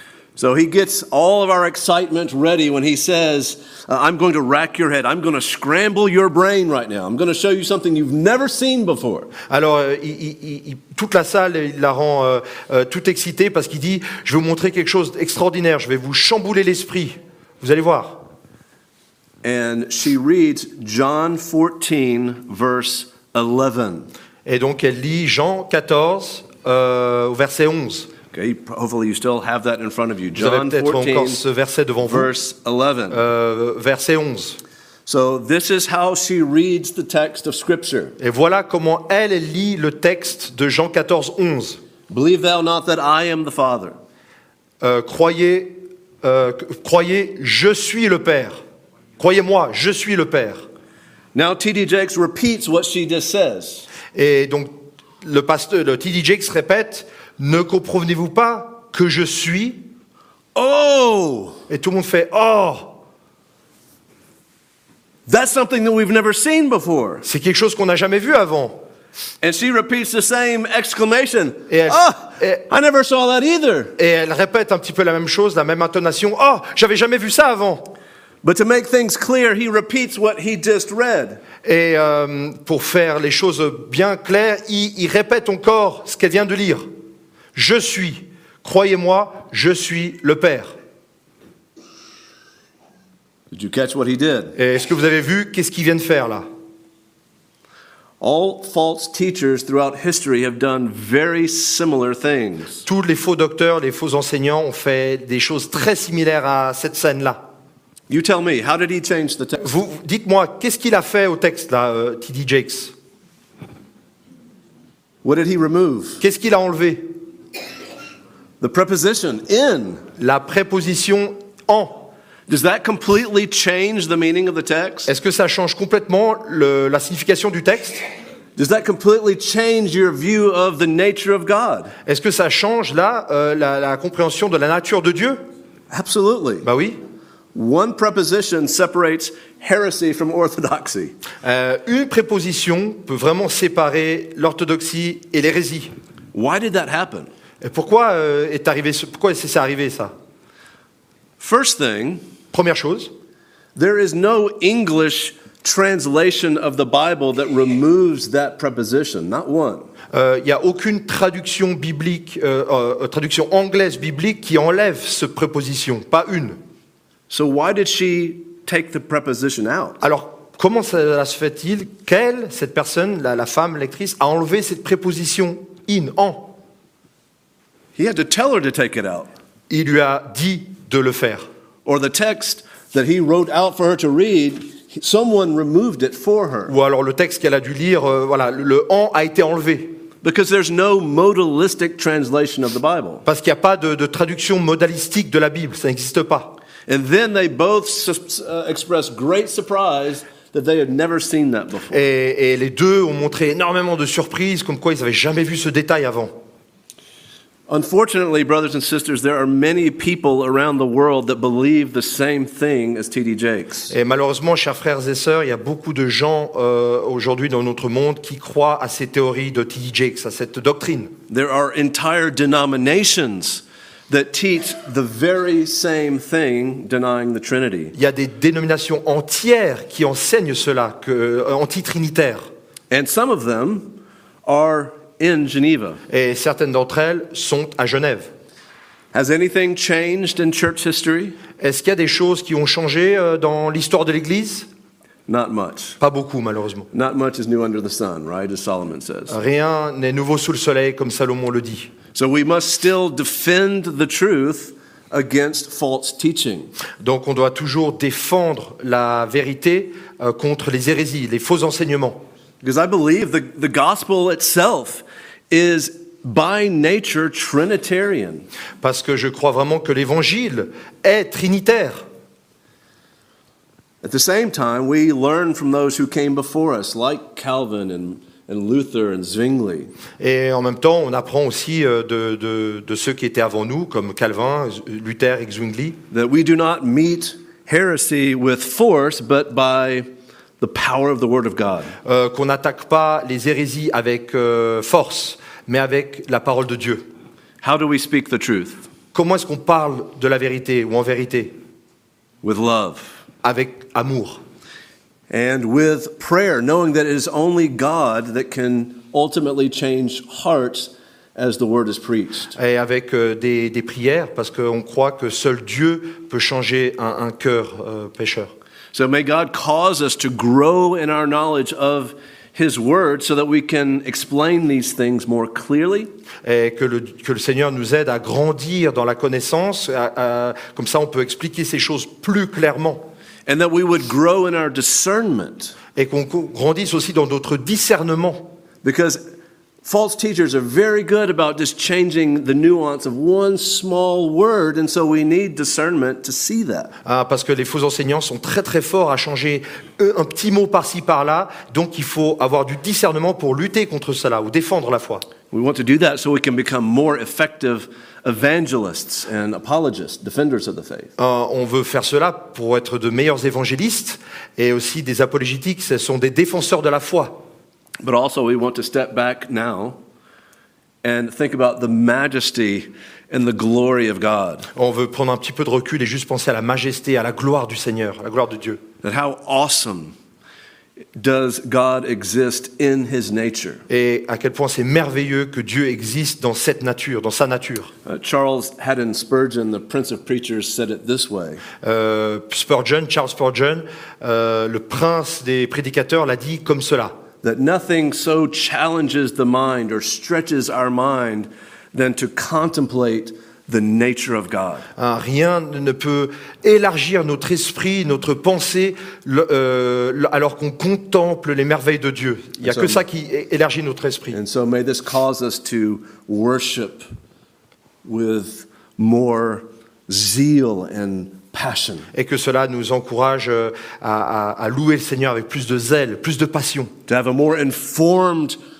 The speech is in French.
So he gets all of our excitement ready when he says, uh, I'm going to rack your head. I'm going to scramble your brain right now. I'm going to show you something you've never seen before. Alors euh, il- il- il- il- toute la salle, il la rend euh, euh, tout excitée parce qu'il dit, je vais vous montrer quelque chose d'extraordinaire, je vais vous chambouler l'esprit, vous allez voir. And she reads John 14, verse 11. Et donc elle lit Jean 14 euh, au verset 11. Okay, hopefully you still have that in front of you. Vous avez John peut-être encore 14, Uh. ce verset devant vous. verse 11. Euh, verset 11. So, this is how she reads the text of Scripture. Et voilà comment elle lit le texte de Jean 14, 11. Believe thou not that I am the Father. Euh, croyez, euh, croyez, je suis le Père. Croyez-moi, je suis le Père. Now, T.D. Jakes repeats what she just says. Et donc, le pasteur, le T.D. Jakes répète Ne comprenez-vous pas que je suis Oh, Et tout le monde fait Oh that's something that we've never seen before. C'est quelque chose qu'on n'a jamais vu avant. And she repeats the same exclamation. Yes. Ah, Eh. I never saw that either. Et elle répète un petit peu la même chose, la même intonation Oh, j'avais jamais vu ça avant But to make things clear, he repeats what he just read. Et euh, pour faire les choses bien claires, il, il répète encore ce qu'elle vient de lire. Je suis, croyez-moi, je suis le Père. Did you catch what he did? Et est-ce que vous avez vu qu'est-ce qu'il vient de faire là All false teachers throughout history have done very similar things. Tous les faux docteurs, les faux enseignants ont fait des choses très similaires à cette scène-là. You tell me, how did he change the text? Vous dites-moi, qu'est-ce qu'il a fait au texte là, euh, T.D. Jakes What did he remove? Qu'est-ce qu'il a enlevé The preposition in. La préposition en. Does that completely change the meaning of the text? Est-ce que ça change complètement le- la signification du texte Does that completely change your view of the nature of God? Est-ce que ça change là euh, la, la compréhension de la nature de Dieu Absolutely. Bah oui. One preposition separates heresy from orthodoxy. Euh, une préposition peut vraiment séparer l'orthodoxie et l'hérésie. Why did that happen? Et pourquoi euh, est arrivé ce- pourquoi c'est ça arrivé ça First thing, Première chose, there is no English translation of the Bible that removes that preposition, not one. euh, il n'y a aucune traduction biblique, euh, euh, traduction anglaise biblique qui enlève cette préposition, pas une. So why did she take the preposition out? Alors comment cela se fait-il qu'elle, cette personne, la, la femme lectrice, a enlevé cette préposition in, en He had to tell her to take it out, Il lui a dit de le faire. or the text that he wrote out for her to read, someone removed it for her. Ou alors le texte qu'elle a dû lire, euh, voilà, le- le en a été enlevé. Because there's no modalistic translation of the Bible. Parce qu'il n'y a pas de, de traduction modalistique de la Bible, ça n'existe pas. And then they both su- uh, expressed great surprise that they had never seen that before. Et, et les deux ont montré énormément de surprises, comme quoi ils n'avaient jamais vu ce détail avant. Unfortunately, brothers and sisters, there are many people around the world that believe the same thing as T.D. Jakes. Et malheureusement, chers frères et sœurs, il y a beaucoup de gens euh, aujourd'hui dans notre monde qui croient à ces théories de T.D. Jakes, à cette doctrine. There are entire denominations that teach the very same thing, denying the Trinity. Il y a des dénominations entières qui enseignent cela, que, euh, anti-trinitaires. And some of them are in Geneva. Et certaines d'entre elles sont à Genève. Has anything changed in church history? Est-ce qu'il y a des choses qui ont changé euh, dans l'histoire de l'Église Not much. Pas beaucoup, malheureusement. Not much is new under the sun, right, as Solomon says. Rien n'est nouveau sous le soleil, comme Salomon le dit. So we must still defend the truth against false teaching. Donc on doit toujours défendre la vérité euh, contre les hérésies, les faux enseignements. Because I believe the, the gospel itself is by nature Trinitarian. Parce que je crois vraiment que l'évangile est trinitaire. At the same time, we learn from those who came before us, like Calvin and, and Luther and Zwingli. Et en même temps, on apprend aussi euh, de, de- de ceux qui étaient avant nous, comme Calvin, Luther et Zwingli, that we do not meet heresy with force, but by the power of the Word of God. euh, qu'on n'attaque pas les hérésies avec euh, force, mais avec la parole de Dieu. How do we speak the truth? Comment est-ce qu'on parle de la vérité ou en vérité With love Avec amour. and with prayer, knowing that it is only God that can ultimately change hearts as the Word is preached. Et avec euh, des, des prières, parce qu'on croit que seul Dieu peut changer un, un cœur euh, pécheur. So may God cause us to grow in our knowledge of His Word so that we can explain these things more clearly Et que le, que le Seigneur nous aide à grandir dans la connaissance, à- à- comme ça on peut expliquer ces choses plus clairement. and that we would grow in our discernment et qu'on co- grandisse aussi dans notre discernement. because false teachers are very good about just changing the nuance of one small word, and so we need discernment to see that. hein, parce que les faux enseignants sont très très forts à changer euh, un petit mot par-ci par-là, donc il faut avoir du discernement pour lutter contre cela ou défendre la foi. We want to do that so we can become more effective evangelists and apologists, defenders of the faith. Euh, on veut faire cela pour être de meilleurs évangélistes et aussi des apologétiques, ce sont des défenseurs de la foi. But also, we want to step back now and think about the majesty and the glory of God. On veut prendre un petit peu de recul et juste penser à la majesté, à la gloire du Seigneur, à la gloire de Dieu. That how awesome does God exist in his nature? Et à quel point c'est merveilleux que Dieu existe dans cette nature, dans sa nature. Uh, Charles Haddon Spurgeon, the Prince of Preachers, said it this way Euh, Spurgeon, Charles Spurgeon, euh, le prince des prédicateurs, l'a dit comme cela. that nothing so challenges the mind or stretches our mind than to contemplate the nature of God. Hein, rien ne peut élargir notre esprit, notre pensée, le- euh, le- alors qu'on contemple les merveilles de Dieu. Il n'y a que ça qui é- élargit notre esprit. And so may this cause us to worship with more zeal and passion, Et que cela nous encourage euh, à, à- à louer le Seigneur avec plus de zèle, plus de passion. to have a more informed